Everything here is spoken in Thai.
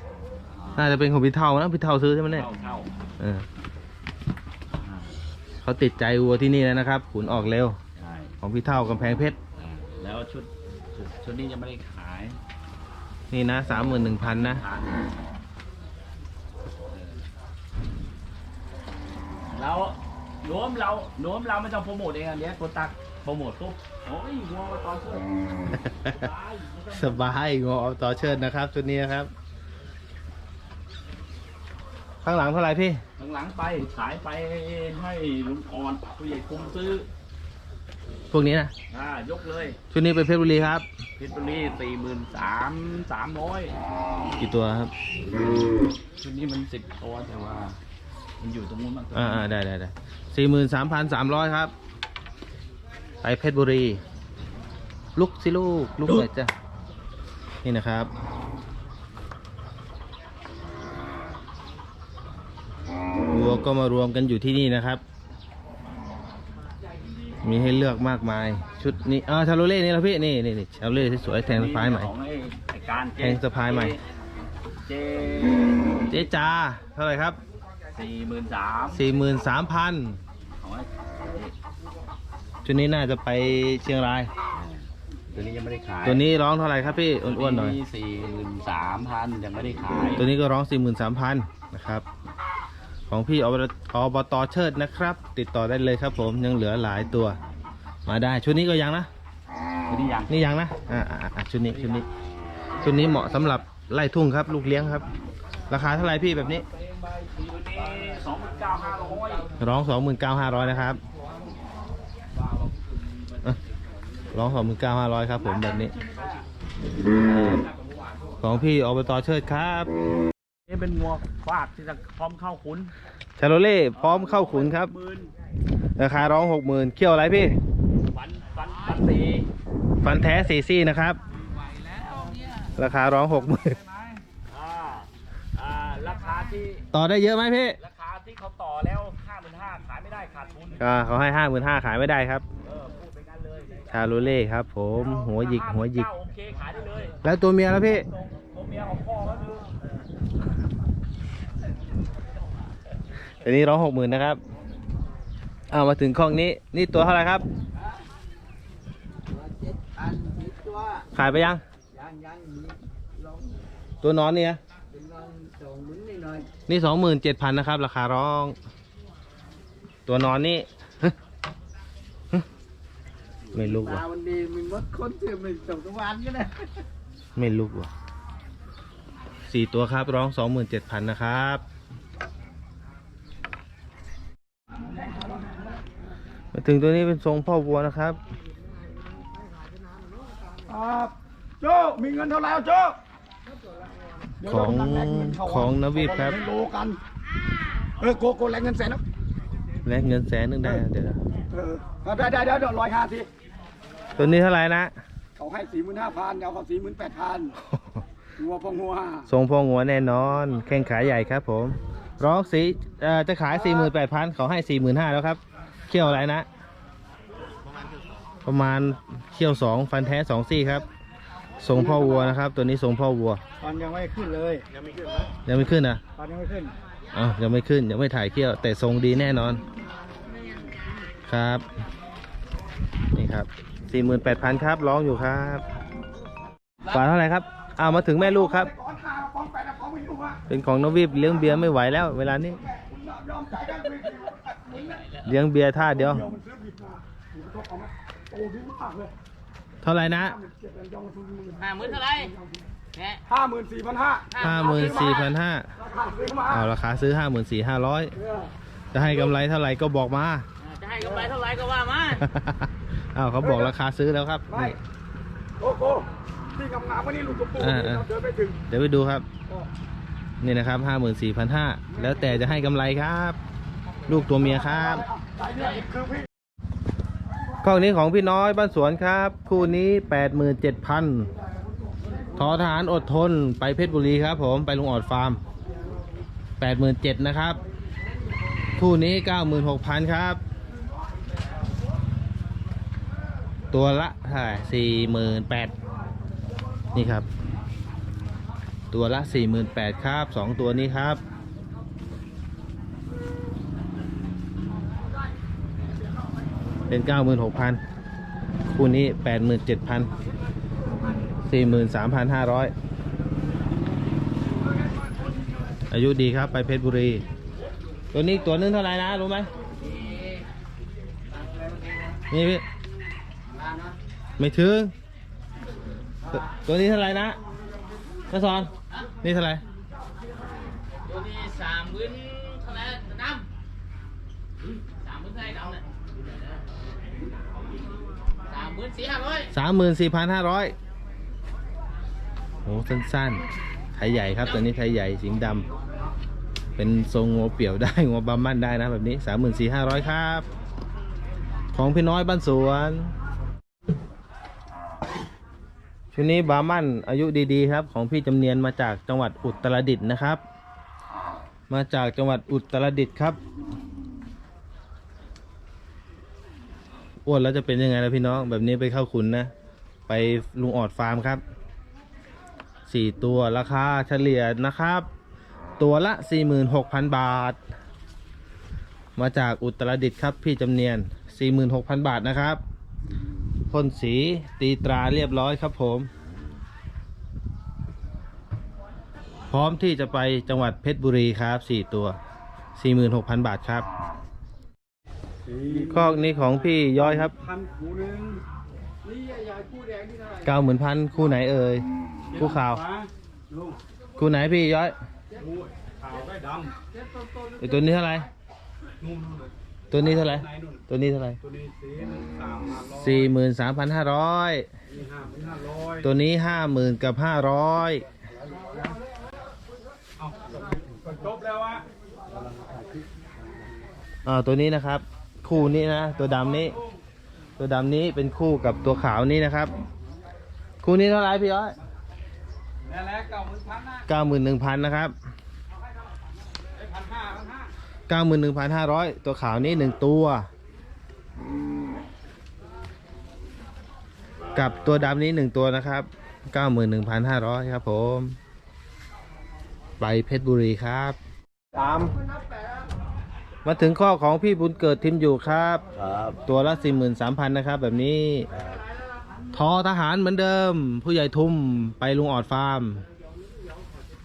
น่าจะเป็นของพี่เท่านะพี่เท่าซื้อใช่ไหมเนี่ยเท่าเท่าเออเขาติดใจวัวที่นี่แล้วนะครับขุนออกเร็วใช่ของพี่เท่ากำแพงเพชรอ่าแล้วชุดชุดชุดนี้ยังไม่ได้ขาย นี่นะสามหมื่นหนึ่งพันนะทานแล้วโน้มเราโน้มเราไม่ต้องโปรโมทเองอันเนี้ยคนตักโปรโมทปุ๊บโอ้ยวัวมาตอนช่วยสบายงอต่อเชิญนะครับชุดนี้นะครับ ข้างหลังเท่าไหร่พี่ ข้างหลังไปขายไปให้ลุงอ่อนผู้ใหญ่คุมซื้อ พวกนี้นะอ่ายกเลยชุดนี้เป็นเพชรบุรีครับ เพชรบุรีสี่หมื่นสามสามร้อยกี่ตัวครับชุดนี้มันสิบตัวแต่ว่า มันอยู่ตรงนู้นมากกว่าอ่าอ่าได้ได้ได้สี่หมื่นสามพันสามร้อยครับ ไปเพชรบุรี ลุกสิลูก ลุกหน่อยจ้ะนี่นะครับ วัวก็มารวมกันอยู่ที่นี่นะครับ มีให้เลือกมากมาย ชุดนี้อ่าชาโลเล่นี่แล้วพี่นี่นี่นี่ชาโลเล่ที่สวยแทงสะพายใหม่ ของไอ้ไอ้การแทงสะพายใหม่ เจเจ๊จาเท่าไหร่ครับ สี่หมื่นสามสี่หมื่นสามพันของไอ้ชุดนี้น่าจะไปเชียงราย ตัวนี้ยังไม่ได้ขายตัวนี้ร้องเท่าไหร่ครับพี่อ้วนๆหน่อย สี่หมื่นสามพันยังไม่ได้ขายตัวนี้ก็ร้องสี่หมื่นสามพันนะครับ ของพี่อบตอบตเชิดนะครับ ติดต่อได้เลยครับผมยังเหลือหลายตัว มาได้ชุดนี้ก็ยังนะตัวนี้ยังนี่ยังนะอ่าอ่าอ่าชุดนี้ชุดนี้ชุดนี้เหมาะสำหรับไล่ทุ่งครับ ลูกเลี้ยงครับ ราคาเท่าไหร่พี่แบบนี้ตัวนี้สองหมื่นเก้าห้าร้อยร้องสองหมื่นเก้าห้าร้อยนะครับอะร้องสองหมื่นเก้าห้าร้อยครับผมแบบนี้อ่าของพี่อบตเชิดครับ นี่เป็นงัวฟากที่จะพร้อมเข้าขุนชาโลเล่พร้อมเข้าขุนครับ หมื่นราคาร้องหกหมื่นเขี้ยวอะไรพี่ฟันฟันฟันสี่ฟันแท้สีซี่นะครับ ราคาร้องหกหมื่นอ่าอ่าราคาที่ต่อได้เยอะไหมพี่ราคาที่เขาต่อแล้วห้าหมื่นห้าขายไม่ได้ขาดทุนก็เขาให้ห้าหมื่นห้าขายไม่ได้ครับ เออพูดไปกันเลยชาโลเล่ครับ ผมหัวหยิกหัวหยิกเก้าโอเคขายได้เลยแล้วตัวเมียแล้วพี่ตรงตัวเมียของพ่อก็คือ ตัวนี้ร้องหกหมื่นนะครับ เอามาถึงข้องนี้ นี่ตัวเท่าไหร่ครับเจ็ดพันสิบตัวขายไปยัง ยังยังมีลองตัวนอนเนี่ยเป็นลองสองหมื่นนิดหน่อยนี่สองหมื่นเจ็ดพันนะครับ ราคาร้อง ตัวนอนนี่ไม่ลุกว่ะมาวันนี้มีมดคนเถื่อนเป็นสองตัววันก็ได้ไม่ลุกว่ะสี่ตัวครับร้องสองหมื่นเจ็ดพันนะครับ มา ถึงตัวนี้เป็นทรงพ่อวัวนะครับครับโจ้มีเงินเท่าไหร่เอาโจ้เดี๋ยวของเรากำลัแลกเงินเข้าของนวีปครับ เาโลกันเออโกโกแลกเงินแสนนะแลกเงินแสนหนึงได้นะเดี๋ยวนะเออเอาได้ได้เดี๋ยวเดี๋ยวร้อยห้าทีตัวนี้เท่าไหร่นะ เขาให้สี่หมื่นห้าพันเอาเขาสี่หมื่นแปดพันงัวพองงัวทรงพ่องัวแน่นอน แข้งขาใหญ่ครับผม ร้องสีเอ่อจะขายสี่หมื่นแปดพันเขาให้สี่หมื่นห้าแล้วครับ เขี้ยวอะไรนะ ประมาณเขี้ยวสองฟันแท้สองซี่ครับทรงพ่อวัวนะครับ ตัวนี้ทรงพ่อวัวตอนยังไม่ขึ้นเลยยังไม่ขึ้นยังไม่ขึ้นนะตอนยังไม่ขึ้นอ๋อยังไม่ขึ้นยังไม่ถ่ายเขี้ยว แต่ทรงดีแน่นอน ครับ นี่ครับสี่หมื่นแปดพันครับร้องอยู่ครับฝาเท่าไหร่ครับเอามาถึงแม่ลูกครับก้อนห้าก้อนแปดก้อนไม่รู้อะเป็นของนวีบเลี้ยงเบียร์ไม่ไหวแล้ว เวลานี้ ยอมจ่ายได้ไหมเลี้ยงเบียร์ท่าเดียวเดี๋ยวมันซื้อผิดมาถูกต้องเอาไหมโอ้ดีมากเลยเท่าไหร่นะเจ็ดเดือนยอมทุนหมื่นห้าหมื่นเท่าไหร่แหมห้าหมื่นสี่พันห้าห้าหมื่นสี่พันห้าราคาซื้อมาเอาราคาซื้อห้าหมื่นสี่ห้าร้อยเออจะให้กำไรเท่าไหร่ก็บอกมา จะให้กำไรเท่าไหร่ก็ว่ามาอ้าวเขาบอกราคาซื้อแล้วครับไม่นี่โอ้โหที่งามๆวันนี้ลูกกระปูอ่าเราเดินไปถึง เดี๋ยวไปดูครับ นี่นะครับห้าหมื่นสี่พันห้าแล้วแต่จะให้กำไรครับ ลูกตัวเมียครับกล้องนี้ของพี่น้อยบ้านสวนครับ คู่นี้แปดหมื่นเจ็ดพันทอทหารอดทนไปเพชรบุรีครับ ผมไปลุงออดฟาร์มแปดหมื่นเจ็ดนะครับ คู่นี้เก้าหมื่นหกพันครับ ตัวละเท่าไหร่สี่หมื่นแปดนี่ครับ ตัวละสี่หมื่นแปดครับสองตัวนี้ครับ เป็นเก้าหมื่นหกพันคู่นี้แปดหมื่นเจ็ดพันสี่หมื่นสามพันห้าร้อยอายุดีครับไปเพชรบุรี ตัวนี้ตัวนึงเท่าไหร่นะ รู้ไหมนี่พี่ ไม่ถึง ตัวนี้เท่าไหร่นะน้าสอน นี่เท่าไหร่ ตัวนี้สามหมื่นเท่าไหร่น้ำสามหมื่นเท่าไหร่น้ำเนี่ย สามหมื่นสี่ห้าร้อยสามหมื่นสี่พันห้าร้อยโอ้สั้นๆไทยใหญ่ครับตัวนี้ไทยใหญ่สิงดำเป็นทรงงัวเปี่ยวได้งัวบามั่นได้นะแบบนี้สามหมื่นสี่ห้าร้อยครับ ของพี่น้อยบ้านสวนชุดนี้บามั่นอายุดีๆครับ ของพี่จำเนียนมาจากจังหวัดอุตรดิตถ์นะครับ มาจากจังหวัดอุตรดิตถ์ครับ อ้วนแล้วจะเป็นยังไงล่ะพี่น้อง แบบนี้ไปเข้าขุนนะ ไปลุงออดฟาร์มครับสี่ตัวราคาเฉลี่ยนะครับ ตัวละ 46,000 บาท มาจากอุตรดิตถ์ครับพี่จำเนียน 46,000 บาทนะครับพ่นสีตีตราเรียบร้อยครับผม พร้อมที่จะไปจังหวัดเพชรบุรีครับ 4 ตัว 46,000 บาทครับ คอกนี้ของพี่ย้อยครับพันคูหนึ่งนี่ใหญ่คู่แดงนี่เท่าไหร่90,000คู่ไหนเอ่ยคู่ขาวลุงคู่ไหนพี่ย้อยคู่ขาวได้ดไอตัวนี้เท่าไหร่ำนู่นนู่นเลยตัวนี้เท่าไหร่ไหนนู่นตัวนี้เท่าไหร่ตัวนี้สีหนึ่งสามห้าร้อยสี่หมื่นสามพันห้าร้อยนี่ห้าหมื่นห้าร้อยตัวนี้ห้าหมื่นกับห้าร้อยเอาก็จบแล้วอะอ่าตัวนี้นะครับ คู่นี้นะ ตัวดำนี้ ตัวดำนี้เป็นคู่กับตัวขาวนี้นะครับ คู่นี้เท่าไหร่พี่ย้อยนั่นแหละเก้าหมื่นพันนะเก้าหมื่นหนึ่งพันนะครับไอ้พันห้าพันห้าเก้าหมื่นหนึ่งพันห้าร้อยตัวขาวนี้หนึ่งตัว กับตัวดำนี้หนึ่งตัวนะครับเก้าหมื่นหนึ่งพันห้าร้อยครับผม ไปเพชรบุรีครับตาม มาถึงข้อของพี่บุญเกิดทิมอยู่ครับ ครับ ตัวละสี่หมื่นสามพันนะครับ แบบนี้ ทอทหารเหมือนเดิม ผู้ใหญ่ทุ่มไปลุงออดฟาร์ม